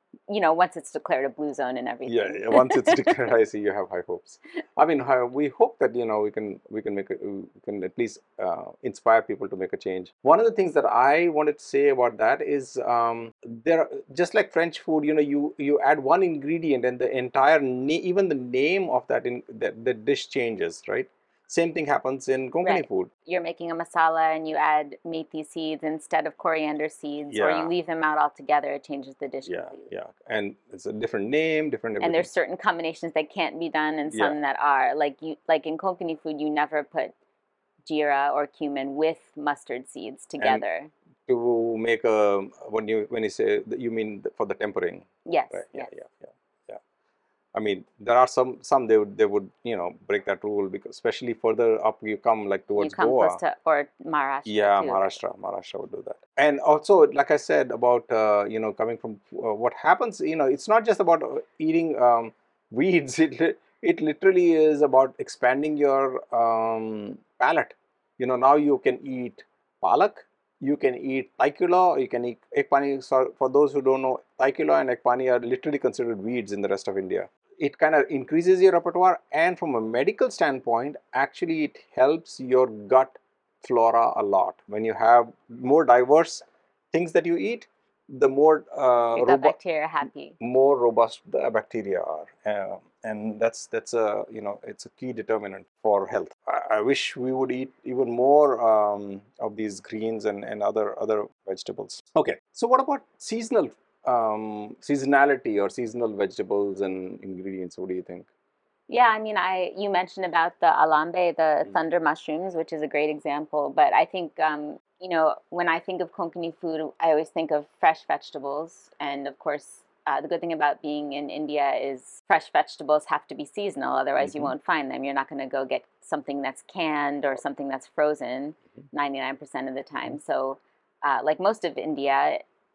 you know, once it's declared a blue zone and everything. Yeah, yeah. once it's declared, I see you have high hopes. I mean, we hope that you know we can we can make a, we can at least uh, inspire people to make a change. One of the things that I wanted to say about that is um, there, just like French food, you know, you you add one ingredient and the entire na- even the name of that in that the dish changes, right? Same thing happens in Konkani right. food. You're making a masala and you add methi seeds instead of coriander seeds, yeah. or you leave them out altogether. It changes the dish. Yeah, completely. yeah, and it's a different name, different. Everything. And there's certain combinations that can't be done, and some yeah. that are. Like you, like in Konkani food, you never put jeera or cumin with mustard seeds together. And to make um, a when you when you say you mean for the tempering. Yes. Right? Yeah, yes. yeah, yeah. I mean, there are some some they would they would you know break that rule because especially further up you come like towards you come Goa to, or Maharashtra. Yeah, too. Maharashtra, Maharashtra would do that. And also, like I said about uh, you know coming from uh, what happens, you know, it's not just about uh, eating um, weeds. It it literally is about expanding your um, palate. You know, now you can eat palak, you can eat taikula, you can eat ekpani. So for those who don't know, taikula and ekpani are literally considered weeds in the rest of India it kind of increases your repertoire and from a medical standpoint actually it helps your gut flora a lot. When you have more diverse things that you eat the more uh, the bacteria happy more robust the bacteria are uh, and that's that's a you know it's a key determinant for health. I, I wish we would eat even more um, of these greens and, and other other vegetables. Okay so what about seasonal um, seasonality or seasonal vegetables and ingredients? What do you think? Yeah, I mean, I you mentioned about the alambe, the mm. thunder mushrooms, which is a great example. But I think um, you know when I think of Konkani food, I always think of fresh vegetables, and of course, uh, the good thing about being in India is fresh vegetables have to be seasonal. Otherwise, mm-hmm. you won't find them. You're not going to go get something that's canned or something that's frozen mm-hmm. 99% of the time. Mm-hmm. So, uh, like most of India,